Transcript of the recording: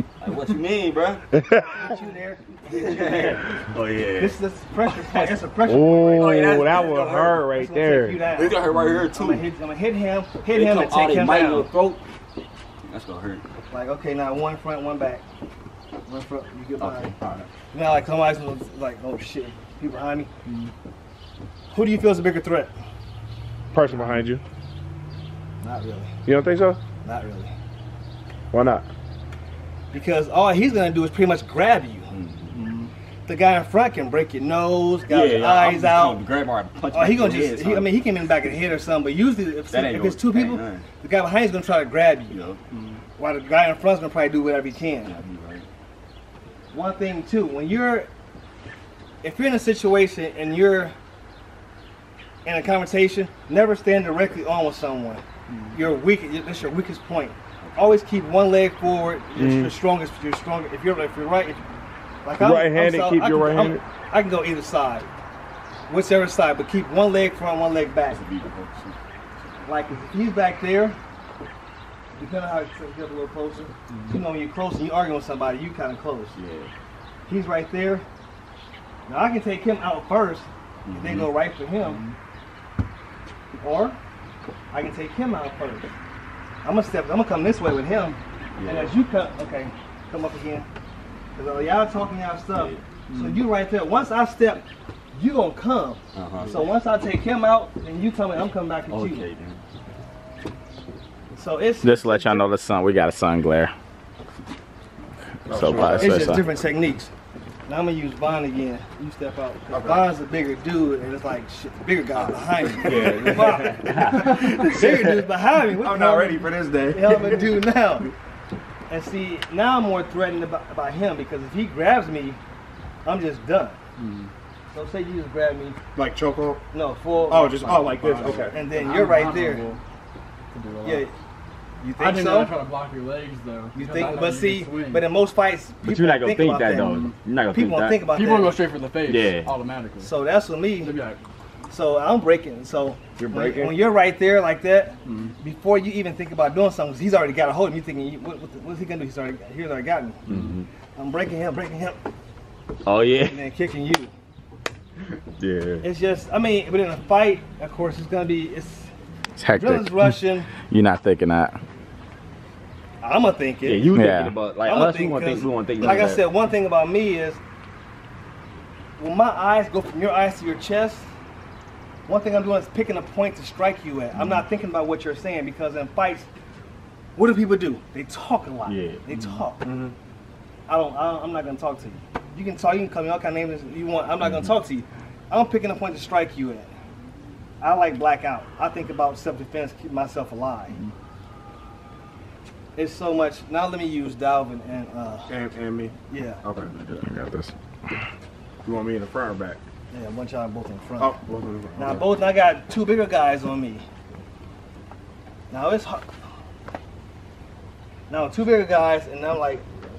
Like, what you mean, bro? Hit you there. Hit you there. Oh yeah. This is pressure point. It's a pressure Oh, point. yeah, that that's- would hurt right It's gonna take you there. down. It's gonna hurt right here I'm too. gonna hit, I'm gonna hit him, hit They him, and take him might your down. throat. That's gonna hurt. Like, okay, now one front, one back. One front, you get behind. Okay. Alright. Now, like somebody's like, oh shit, people behind me. Who do you feel is a bigger threat? Person behind you. Not really. You don't think so? Not really. Why not? Because all he's gonna do is pretty much grab you. Mm-hmm. The guy in front can break your nose, got your eyes out. Grab my punch. Oh, he gonna in your just, head, he, I mean, he came in the back of the head or something, but usually if, That ain't if it's two people, ain't the guy behind is gonna try to grab You you. know. Mm-hmm. While the guy in front's gonna probably do whatever he can. Yeah, right. One thing too, when you're, if you're in a situation and you're in a conversation, never stand directly on with someone. Mm-hmm. You're weak. That's your weakest point. Always keep one leg forward. You're, Mhm. you're strongest. You're strong. If you're if you're right, if, like I'm- Right-handed, I'm keep I your I'm- right-handed. I can go either side, whichever side, but keep one leg front, one leg back. That's a beat, bro. Like if he's back there, depending on how you get a little closer. Mm-hmm. You know, when you're close and you're arguing with somebody, you kind of close. Yeah. He's right there. Now I can take him out 1st if they go right for him, mm-hmm. or I can take him out first. I'm gonna step. I'm gonna come this way with him, and as you come, okay, come up again. Cause uh, y'all talking y'all stuff. So you right there. Once I step, you gonna come. Uh-huh. So once I take him out, and you coming, I'm coming back at Okay, you. then. So it's Just to let y'all know the sun. We got a sun glare. So probably It's just so. different techniques. Now I'm gonna use Von again. You step out. Von's a bigger dude, and it's like shit, the bigger guy behind me. Yeah. the bigger dude's behind me. What I'm not ready for this day. Hell am I do now? And see, now I'm more threatened about, about him because if he grabs me, I'm just done. Mm-hmm. So say you just grab me, Like choco? no, full. Oh, just oh like this. Okay. and then you're right there. A lot. Yeah. You I think didn't so? know I try to block your legs though. You think? But you see, but in most fights, But you're not gonna think think about that though. You're not gonna People think don't that. think about people that. go straight for the face. Yeah. Automatically. So that's with me. Like, So I'm breaking. So You're breaking? when, you're right there like that, Mm-hmm. before you even think about doing something, he's already got a hold of me. Thinking, you- what, what, what's he gonna do? He's already he's already got me. Mhm. I'm breaking him, breaking him, Oh yeah. and then kicking you. Yeah. It's just, I mean, but in a fight, of course, it's gonna be it's It's hectic. adrenaline's rushing. You're not thinking that. I'm gonna think it. Yeah, you Yeah. thinking about like I'ma us? We think want to 'cause, think. We want to think. Like I that. said, one thing about me is when my eyes go from your eyes to your chest. One thing I'm doing is picking a point to strike you at. I'm not thinking about what you're saying because in fights, what do people do? They talk a lot. Yeah. They mm-hmm. talk. Mm-hmm. I don't. I don't I'm not gonna talk to you. You can talk. You can call me all kind of names you want. I'm not gonna mm-hmm. talk to you. I'm picking a point to strike you at. I like blackout. I think about self-defense, keep myself alive. It's so much. Now let me use Dalvin and uh, And, and me. yeah, Okay. I got this. You want me in the front or back? yeah, one y'all both in front. Oh, both in front. Now Okay. both I got two bigger guys on me. Now it's hard. Now two bigger guys and I'm like,